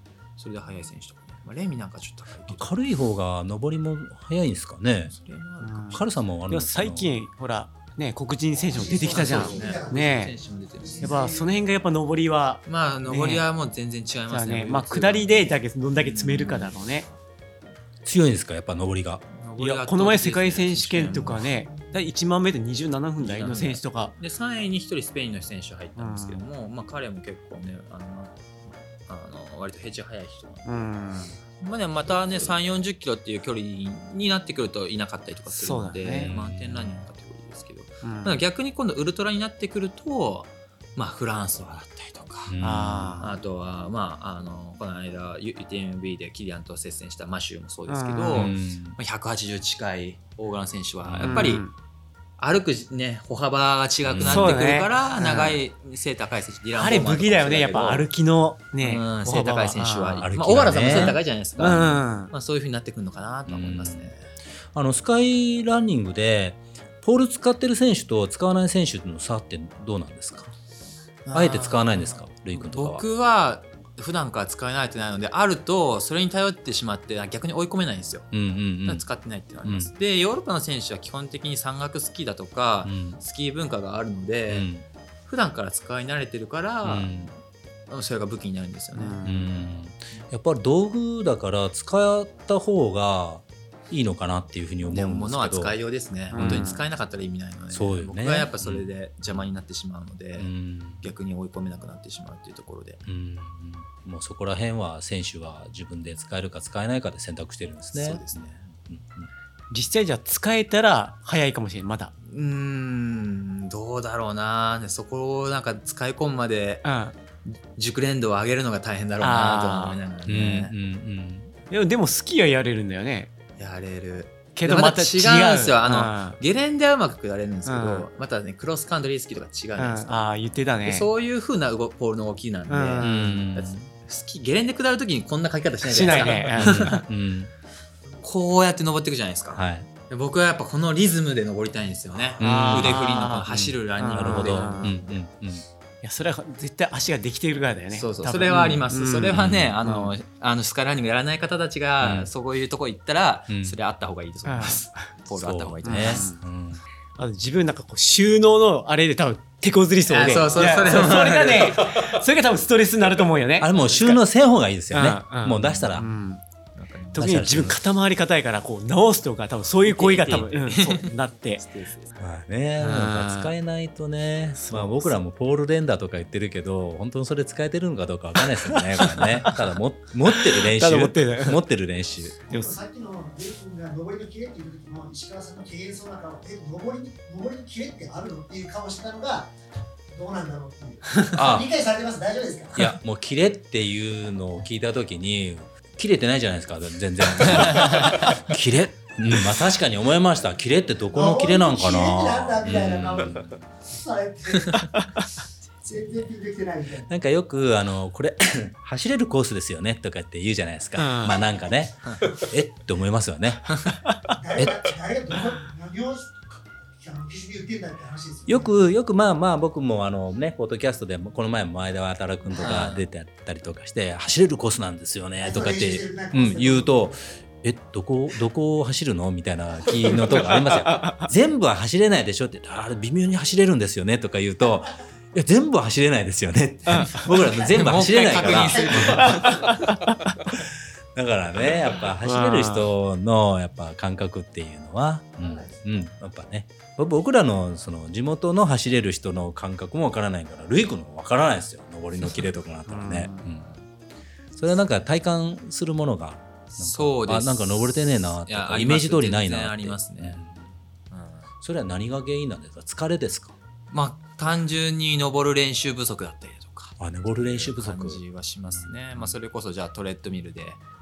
それで速い選手とかまあ、レミなんかちょっと軽い方が上りも早いんですかね。軽さもある最近ほらね、黒人選手も出てきたじゃん。ね。やっぱその辺がやっぱ上りは。まあ上りはもう全然違いますね。まあ下りでだけどんだけ詰めるかだろうね。強いんですか？やっぱ上りが。いやこの前世界選手権とかね1万目で27分台の選手とか。で3位に1人スペインの選手入ったんですけども、まあ、彼も結構ねあのあの割とヘッジ早い人なんで、まあね、またね3 4 0キロっていう距離になってくるといなかったりとかするので、ね、満点ランニングかうん、逆に今度ウルトラになってくると、まあ、フランスはだったりとか、うん、あとは、まあ、あのこの間 UTMB でキリアンと接戦したマシューもそうですけど、うん、180近い大柄選手はやっぱり、歩くね歩幅が違くなってくるから、ね、長い背高い選手、ディランあれ武器だよねやっぱ歩きのね、うん、背高い選手は、ね、まあ、小原さんも背高いじゃないですか、うん、まあ、そういうふうになってくるのかなと思いますね。あのスカイランニングでポール使ってる選手と使わない選手の差ってどうなんですか？あえて使わないんですか？ルイ君とかは。僕は普段から使えないとないのであるとそれに頼ってしまって逆に追い込めないんですよ、うんうんうん、使ってないっていうのがあります、うん、でヨーロッパの選手は基本的に山岳スキーだとか、うん、スキー文化があるので、うん、普段から使い慣れてるから、うん、それが武器になるんですよね、やっぱり道具だから使った方がいいのかなっていうふうに思うんですけど。物は使いようですね、うん、本当に使えなかったら意味ないので、そうよね、僕はやっぱそれで邪魔になってしまうので、うん、逆に追い込めなくなってしまうっていうところで、うん、もうそこら辺は選手は自分で使えるか使えないかで選択してるんですね。そうですね、うんうん。実際じゃあ使えたら早いかもしれないまだ。うんどうだろうな。そこをなんか使い込むまで熟練度を上げるのが大変だろうなと思いながらね、うんうんうん、でも好きはやれるんだよねやれる。けどまた違う。んですよ。あの、ゲレンデはうまくやれるんですけど、またねクロスカントリースキーとか違うじゃないですか、ああ言ってたね。そういうふうなポールの動きなんで、スキゲレンデ下る時にこんな書き方しないじゃないですか、ね。こうやって登っていくじゃないですか、はい、僕はやっぱこのリズムで登りたいんですよね。腕振りの走るランニングなるほど、うんうんうんいやそれは絶対足ができているからだよね。そうそう。それはあります、うん、それはね、うん、あの、うん、あのスカイランニングやらない方たちが、そういうとこ行ったら、それあった方がいいと思います、ポールあった方がいいと思います、あの自分なんかこう収納のあれで多分手こずりそうで。そうそうそれそれがねそれが多分ストレスになると思うよね。あれもう収納せん方がいいですよね、もう出したら、特に自分肩回り硬いからこう直すとか多分そういう行為が多分、うん、そうなって。まあね使えないとねまあ僕らもポール連打とか言ってるけど本当にそれ使えてるのかどうかわかんないですよねこれね。ただも持ってる練習。持ってる。持ってる練習。でも さっきのレイ君が上りのキレっていう時も石川さんの軽減そうな顔え上り上りのキレってあるのっていう顔してたのがどうなんだろうっていう。あ。理解されてます？大丈夫ですか？いや、もうキレっていうのを聞いたときに、切れてないじゃないですか、全然。キレうん、まあ確かに思いました。キレってどこのキレなんかな。なんかよくあのこれ 走れるコースですよね。とかって言うじゃないですか、まあなんかね。え？って思いますよね。え？よくよくまあまあ僕もあのねポッドキャストでこの前も前田渡君とか出てたりとかして走れるコースなんですよねとかって、うん、言うとえどこどこを走るの？みたいな気のとこありますよ。全部は走れないでしょってあれ微妙に走れるんですよねとか言うといや全部は走れないですよね僕ら全部走れないからだからねやっぱ走れる人のやっぱ感覚っていうのは、うん、うん、やっぱね。僕らのその地元の走れる人の感覚もわからないからルイ君のわからないですよ。上りのキレとかなったらね、うん、それはなんか体感するものがそうです。あなんか登れてねえなとかイメージ通りないなありますね、うん、それは何が原因なんですか？疲れですか？まあ単純に登る練習不足だったりとか。あ登る練習不足。感じはしますね、まあ、それこそじゃあトレッドミルで